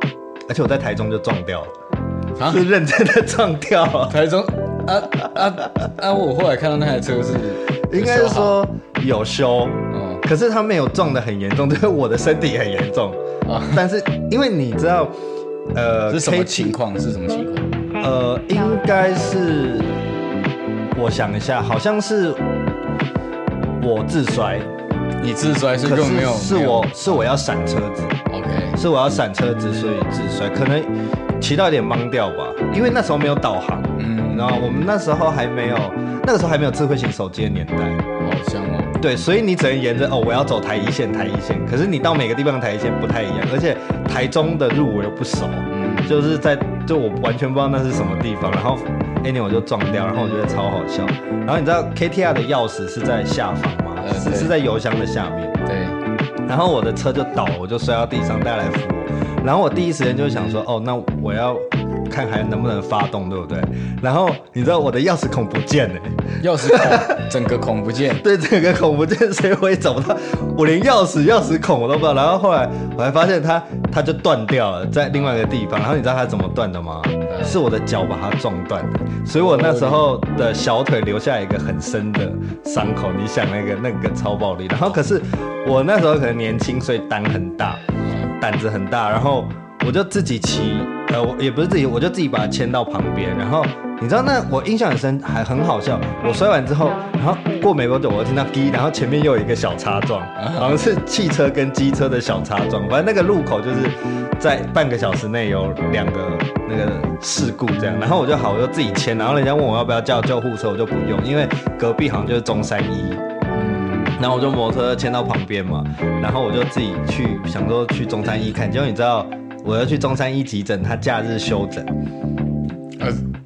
而且我在台中就撞掉了，啊 是认真的撞掉了。台中啊啊啊！我后来看到那台车是，应该是说有修，哦可是他没有撞得很严重， 就是我的身体很严重。啊，但是因为你知道，呃，是什么 K- 情况？是什么情况？呃，应该是，我想一下，好像是我自摔，你自摔是可就没是有？是没有我是我要闪车子， OK 是我要闪车子，所以自摔，可能骑到有点懵掉吧，因为那时候没有导航，嗯然后我们那时候还没有，那个时候还没有智慧型手机的年代。好像哦，对，所以你只能沿着哦，我要走台一线，台一线。可是你到每个地方的台一线不太一样，而且台中的路我又不熟，嗯就是在就我完全不知道那是什么地方。然后 anyway 我就撞掉，然后我嗯觉得超好笑。然后你知道 KTR 的钥匙是在下方吗？呃是对是在油箱的下面。对，然后我的车就倒了，我就摔到地上，大家来扶我。然后我第一时间就想说，哦，那我要看还能不能发动，对不对？然后你知道我的钥匙孔不见了、钥匙孔整个孔 不见，对整个恐怖症，所以我也找不到，我连钥匙、钥匙孔我都不知道。然后后来我还发现它，它就断掉了，在另外一个地方。然后你知道它怎么断的吗？是我的脚把它撞断的，所以我那时候的小腿留下一个很深的伤口。你想那个那个超暴力。然后可是我那时候可能年轻，所以胆很大，嗯胆子很大，然后我就自己骑，呃，我也不是自己，我就自己把它牵到旁边，然后你知道那我印象很深，还很好笑。我摔完之后，然后过没多久，我就听到滴，然后前面又有一个小擦撞，好像是汽车跟机车的小擦撞，反正那个路口就是在半个小时内有两个那个事故这样。然后我就好，我就自己牵，然后人家问我要不要叫救护车，我就不用，因为隔壁好像就是中山医。嗯，然后我就摩托车牵到旁边嘛，然后我就自己去想说去中山医看，结果你知道我要去中山医急诊，他假日休诊，呃，